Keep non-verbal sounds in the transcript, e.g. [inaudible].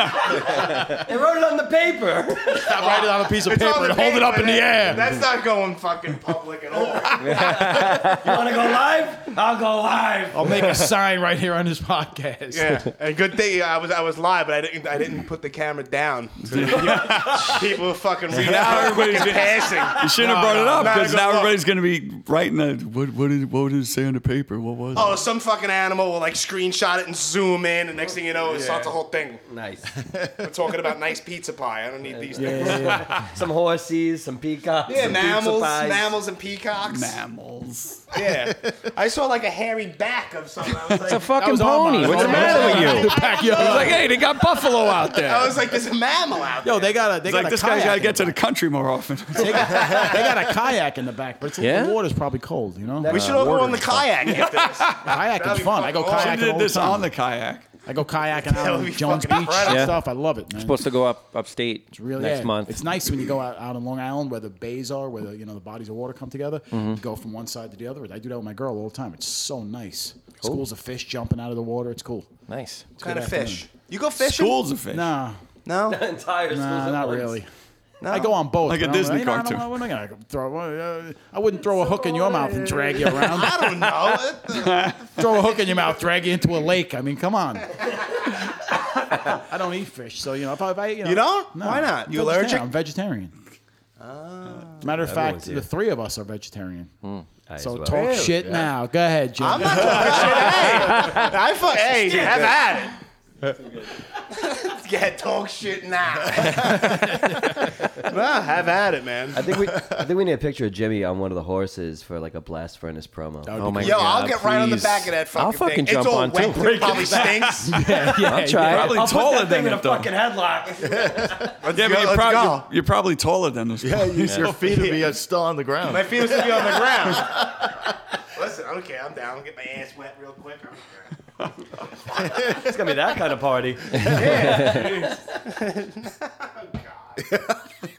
they wrote it on the paper. Write it on a piece of It's paper on and hold it up paper, in the that- air. That's not going fucking public at all. You want to go live? I'll go live. I'll [laughs] make a sign right here on this podcast. yeah. And good thing I was I was live, but I didn't I didn't put the camera down. So people were fucking read Now out everybody's fucking You passing. shouldn't have brought it up no, because no, now no. everybody's going to be writing a, what what did what did it say on the paper? What was Oh, some fucking animal will like screenshot it and zoom in, and next thing you know, it starts the whole thing. Nice. We're talking about nice pizza pie. I don't need these things. Some horses, some peacocks. Yeah, some pizza mammals, pies. mammals, and peacocks. it? [laughs] Mammals. Yeah, I saw like a hairy back of something. I was like, It's a fucking was on mine. pony. What's the That was matter on with mine. you? The [laughs] backyard. It's like, hey, they got buffalo out there. I was like, there's a mammal out there. Yo, they got a they It's got like a this kayak guy's got to in get the to the back. country more [laughs] often. They got, they got a kayak in the back, but it's, Yeah? the water's probably cold. You know, we should all go on the kayak after this. kayak That'd is be fun. I go fucking awesome. I kayaking did all the this on time. the kayak. I go kayaking out would on be Jones fucking Beach incredible. and stuff. I love it, man. Supposed to go up upstate It's really next yeah. month. It's nice when you go out, out on Long Island where the bays are, where the you know the bodies of water come together. Mm-hmm. You go from one side to the other. I do that with my girl all the time. It's so nice. Schools of fish jumping out of the water. It's cool. [laughs] nice. It's What kind good of afternoon. fish? You go fishing? Schools of fish. Nah, No. [laughs] Entire schools nah, at not once. really. I go on boats. Like a but I don't- Disney you know, I don't- cartoon. I, wouldn't- I, wouldn't throw- uh, I wouldn't throw a hook in your mouth and drag you around. [laughs] I don't [laughs] know. What the- throw a hook in your mouth, drag you into a lake. I mean, come on. I don't eat fish, so you know if I, if I you know You don't? Why not? You I'm vegetarian. allergic? Ah. I'm vegetarian. Matter of fact, the three of us are vegetarian. So as well. talk shit now. Go ahead, Jim. I'm not talking shit. Hey, I fuck. Hey, have at [laughs] it. yeah, talk shit now. well, have at it, man. I think we, I think we need a picture of Jimmy on one of the horses for like a blast furnace promo. Oh my Yo, god. I'll get right on the please. back of that fucking I'll fucking thing. jump it's all on wet. too. It probably stinks. [laughs] I'll try. it. Probably taller than them. though. headlock. Yeah, go, but you're, let's prob- go. you're, you're probably taller than those. Yeah, use your feet to [laughs] be still on the ground. My feet should be on the ground. Listen, I don't care. I'm down. I'll get my ass wet real quick. I don't care. it's gonna be that kind of party.